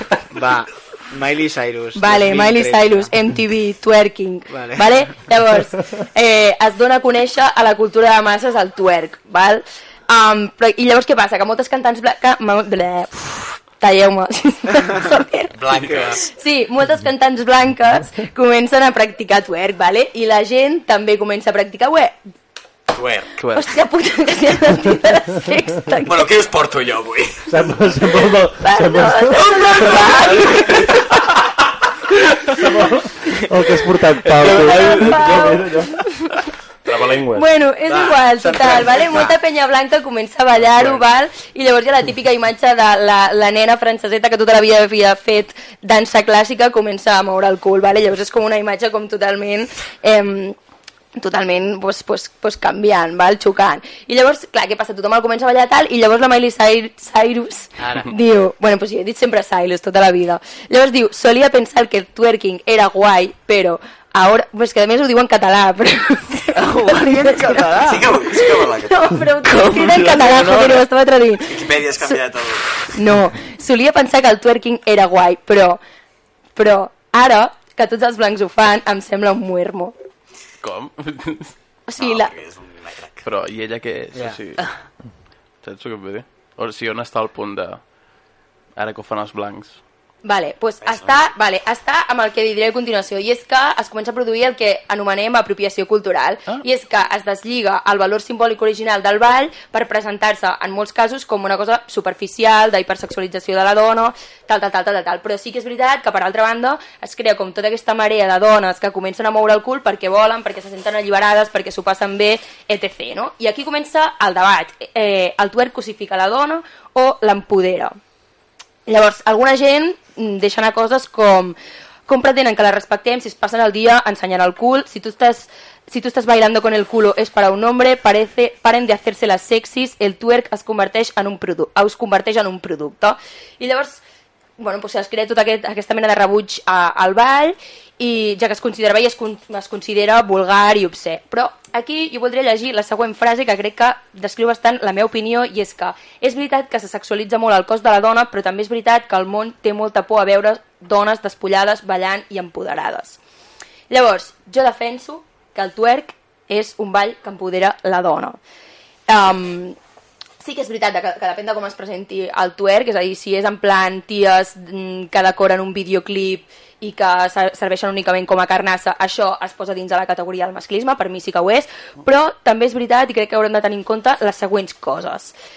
Va. Miley Cyrus. Vale, 2013. Miley Cyrus, eh. MTV, twerking. Vale. Vale. vale? Llavors, eh, es dona a conèixer a la cultura de masses el twerk, val? Um, però, I llavors què passa? Que moltes cantants blanques... Ble, uf, Talleu-me. Blanques. Sí, moltes cantants blanques comencen a practicar twerk, vale? I la gent també comença a practicar we- Twer. Hòstia puta, que s'hi ha sentit a la sexta. Bueno, què us porto jo avui? Sembla, sembla, el del- sembla, el que has portat, Pau. tu. Jo, jo, jo. Trabalengua. Bueno, és Va, igual, total, centrem-nos, vale? va. Molta penya blanca comença a ballar-ho, val? I llavors hi ha la típica imatge de la, la nena franceseta que tota la vida havia fet dansa clàssica comença a moure el cul, vale? Llavors és com una imatge com totalment... Eh, totalment pues, pues, pues canviant, val? xocant. I llavors, clar, què passa? Tothom el comença a ballar tal i llavors la Miley Cyr- Cyrus Ara. diu... Bueno, pues jo he dit sempre Cyrus tota la vida. Llavors diu, solia pensar que el twerking era guai, però ahora... Pues que a més ho diu en català, però... Sí que, ho- sí que ho parla No, però ho Com? tira en català, No, no. joder, ho estava traduint. Wikipedia has canviat el... No, solia pensar que el twerking era guai, però, però ara que tots els blancs ho fan, em sembla un muermo. Com? O sigui, la... Però, i ella què és? Ja. Yeah. O sigui, saps el que et vull dir? O sigui, on està el punt de... Ara que ho fan els blancs. Vale, pues està, vale, està amb el que diré a continuació, i és que es comença a produir el que anomenem apropiació cultural, i és que es deslliga el valor simbòlic original del ball per presentar-se, en molts casos, com una cosa superficial, d'hipersexualització de la dona, tal, tal, tal, tal, tal, tal. Però sí que és veritat que, per altra banda, es crea com tota aquesta marea de dones que comencen a moure el cul perquè volen, perquè se senten alliberades, perquè s'ho passen bé, etc. No? I aquí comença el debat. Eh, el twerk cosifica la dona o l'empodera? Llavors, alguna gent mm, deixa anar coses com com pretenen que la respectem si es passen el día enseñant el cul, si tú estás si tú estás bailando con el culo es para un hombre, parece, paren de hacerse las sexys, el twerk es converteix en un producte, us converteix en un producte. I llavors, bueno, doncs es crea tota aquest, aquesta mena de rebuig a, al ball, i ja que es considera bé i es, con, es considera vulgar i obscè. Però aquí jo voldria llegir la següent frase que crec que descriu bastant la meva opinió, i és que és veritat que se sexualitza molt el cos de la dona, però també és veritat que el món té molta por a veure dones despullades, ballant i empoderades. Llavors, jo defenso que el twerk és un ball que empodera la dona. Um, sí que és veritat que, que depèn de com es presenti el twerk, és a dir, si és en plan ties mm, que decoren un videoclip i que ser- serveixen únicament com a carnassa, això es posa dins de la categoria del masclisme, per mi sí que ho és, però també és veritat i crec que haurem de tenir en compte les següents coses.